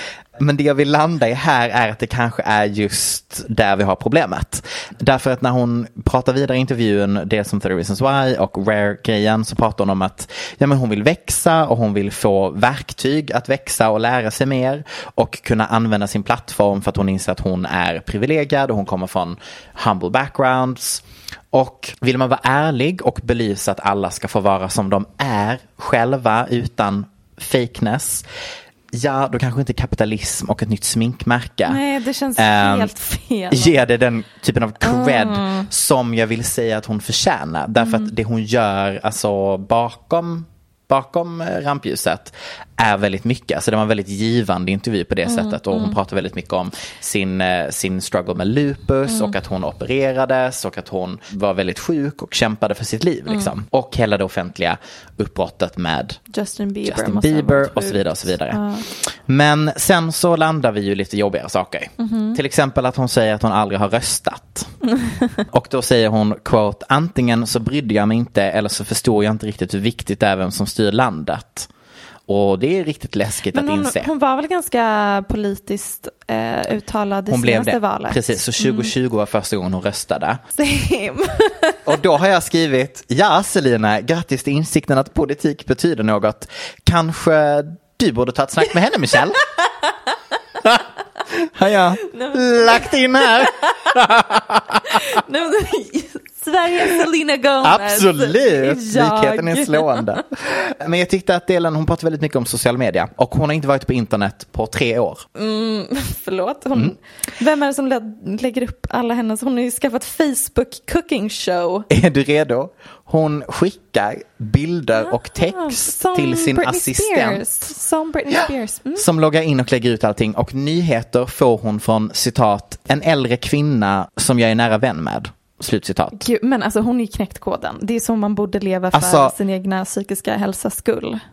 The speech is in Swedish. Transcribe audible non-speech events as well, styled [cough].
Men det jag vill landa i här är att det kanske är just där vi har problemet. Därför att när hon pratar vidare i intervjun, dels som 30 Reasons Why och Rare-grejen, så pratar hon om att ja, men hon vill växa och hon vill få verktyg att växa och lära sig mer och kunna använda sin plattform för att hon inser att hon är privilegierad och hon kommer från humble backgrounds. Och vill man vara ärlig och belysa att alla ska få vara som de är själva utan fakeness. Ja, då kanske inte kapitalism och ett nytt sminkmärke. Nej det känns Ehm, helt fel. Ge det den typen av cred som jag vill säga att hon förtjänar. Därför att det hon gör alltså bakom bakom eh, rampljuset är väldigt mycket. Alltså det var en väldigt givande intervju på det sättet och hon pratar väldigt mycket om sin, eh, sin struggle med lupus och att hon opererades och att hon var väldigt sjuk och kämpade för sitt liv. Liksom. Och hela det offentliga uppbrottet med Justin Bieber, Justin måste ha Bieber varit och så vidare. Och så sjukt. vidare. Men sen så landar vi ju lite jobbigare saker. Mhm. Till exempel att hon säger att hon aldrig [laughs] har röstat. och då säger hon, quote, antingen så brydde jag mig inte eller så förstod jag inte riktigt hur viktigt det är vem som styr landet. Och det är riktigt läskigt Men att hon, inse. hon var väl ganska politiskt eh, uttalad i Hon blev senaste det. valet? Mm. Precis, så 2020 var första gången hon röstade. [laughs] Same. [laughs] Och då har jag skrivit, ja Selina, grattis till insikten att politik betyder något. Kanske du borde ta ett snack med [laughs] henne Michelle? har jag lagt [laughs] in här. Nej, men- [laughs] Sveriges Selena Gomez. Absolut, Jag. likheten [laughs] är slående. Men jag tyckte att delen, hon pratar väldigt mycket om social media och hon har inte varit på internet på tre år. Förlåt, hon, Mm. vem är det som lä- lägger upp alla hennes, hon har ju skaffat Facebook cooking show. Är du redo? Hon skickar bilder och text Ah, Som till sin Britney assistent. Spears. Som Britney Spears. Mm. som loggar in och lägger ut allting och nyheter får hon från citat en äldre kvinna som jag är nära vän med. Slutcitat. Gud, men alltså hon är ju knäckt koden. Det är så man borde leva för Alltså- sin egna psykiska hälsas skull.